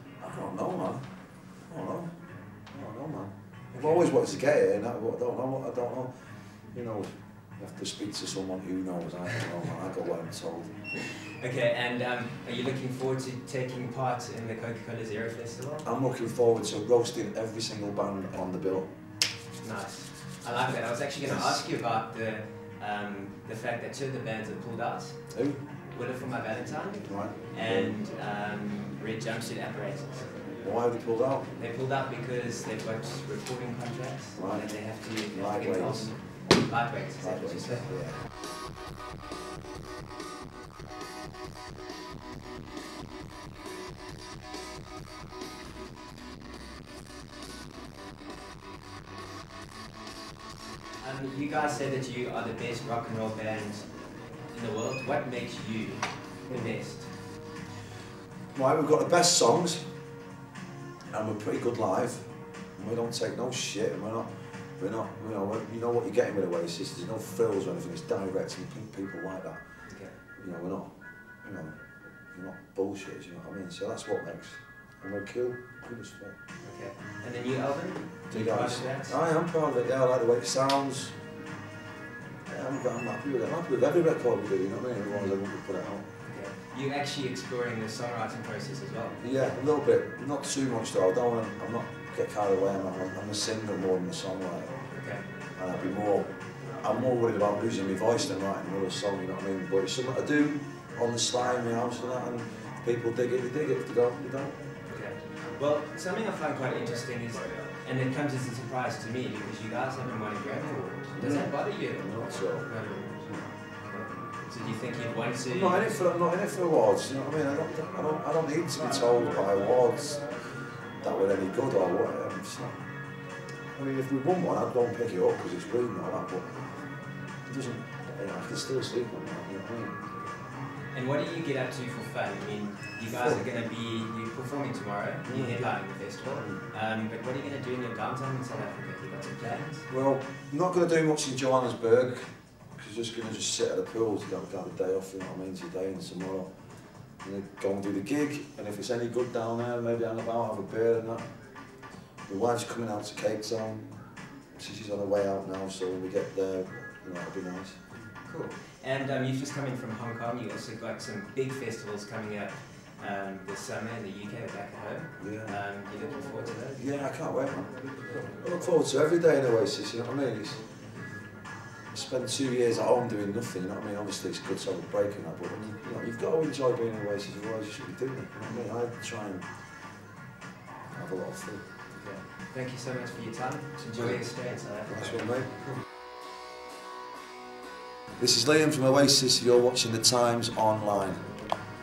I don't know, man. I don't know. I don't know, man. I've always wanted to get here, and I don't know. I don't know. You know, you have to speak to someone who knows. I don't know. I go where I'm told. Okay, and um, are you looking forward to taking part in the Coca-Cola Zero Festival? I'm looking forward to roasting every single band on the bill. Nice. I like that. I was actually going to ask you about the um, the fact that two of the bands have pulled out. Who? Bullet for My Valentine Right. and um, Red Jumpsuit Apparatus. Why have they pulled out? They pulled out because they've got recording contracts Right. and they have to, they have to get Lightweight. involved. Is that what you said? Yeah. Um, you guys say that you are the best rock and roll band in the world. What makes you the best? Right, we've got the best songs, and we're pretty good live. And we don't take no shit, and we're not, we're not, you know, you know what you're getting with Oasis. There's no frills or anything. It's direct, and pe- people like that. Okay. You know, we're not, you know, we're not bullshit. You know what I mean? So that's what makes, and we're cool, cool as fuck. Okay. And the new album? Do you guys? I am proud of it. Yeah, I like the way it sounds. Yeah, I'm, I'm happy with it. I'm happy with every record we do. You know what I mean? As I to put it out. Okay. You're actually exploring the songwriting process as well. Yeah, a little bit. Not too much though. I don't want to, I'm not get carried away. I'm, I'm, I'm a singer more than a songwriter. Okay. And I'd be more, I'm more worried about losing my voice than writing another song, you know what I mean? But it's something I do on the sly in my house and that, and people dig it, they dig it. If they don't, they don't. Okay. Well, something I find quite interesting is, and it comes as a surprise to me because you guys haven't won a Grammy Award. Does that bother you? Not so. No. So do you think you'd want to? I'm not in it for, I'm not in it for awards, you know what I mean? I don't, I don't, I don't need to be told by awards that we're any good or what. I mean, if we won one, I'd go and pick it up because it's green and all that, but it doesn't, you know, I can still sleep on that, you know what I mean? And what do you get up to for fun? I mean, you guys are going to be you're performing tomorrow. You're headlining the festival. Um, but what are you going to do in your downtime in South Africa? You got some plans? Well, I'm not going to do much in Johannesburg because just going to just sit at the pool to go have a day off, you know what I mean, today and tomorrow. And then go and do the gig, and if it's any good down there, maybe hang about, have a beer and that. My wife's coming out to Cape Town. She's on her way out now, so when we get there, you know, it'll be nice. Cool. And um, you've just come in from Hong Kong. You also got some big festivals coming up um, this summer in the UK back at home. Yeah. Um, you looking forward to those? Yeah, I can't wait, man. I look forward to every day in Oasis, you know what I mean? It's, I spent two years at home doing nothing, you know what I mean? Obviously it's good to have a break and that, but when you, you know, you've got to enjoy being in Oasis, otherwise you should be doing it, you know what I mean? I try and have a lot of fun. Okay. Thank you so much for your time. Enjoy your stay in South Africa. Nice one, mate. This is Liam from Oasis, you're watching The Times Online.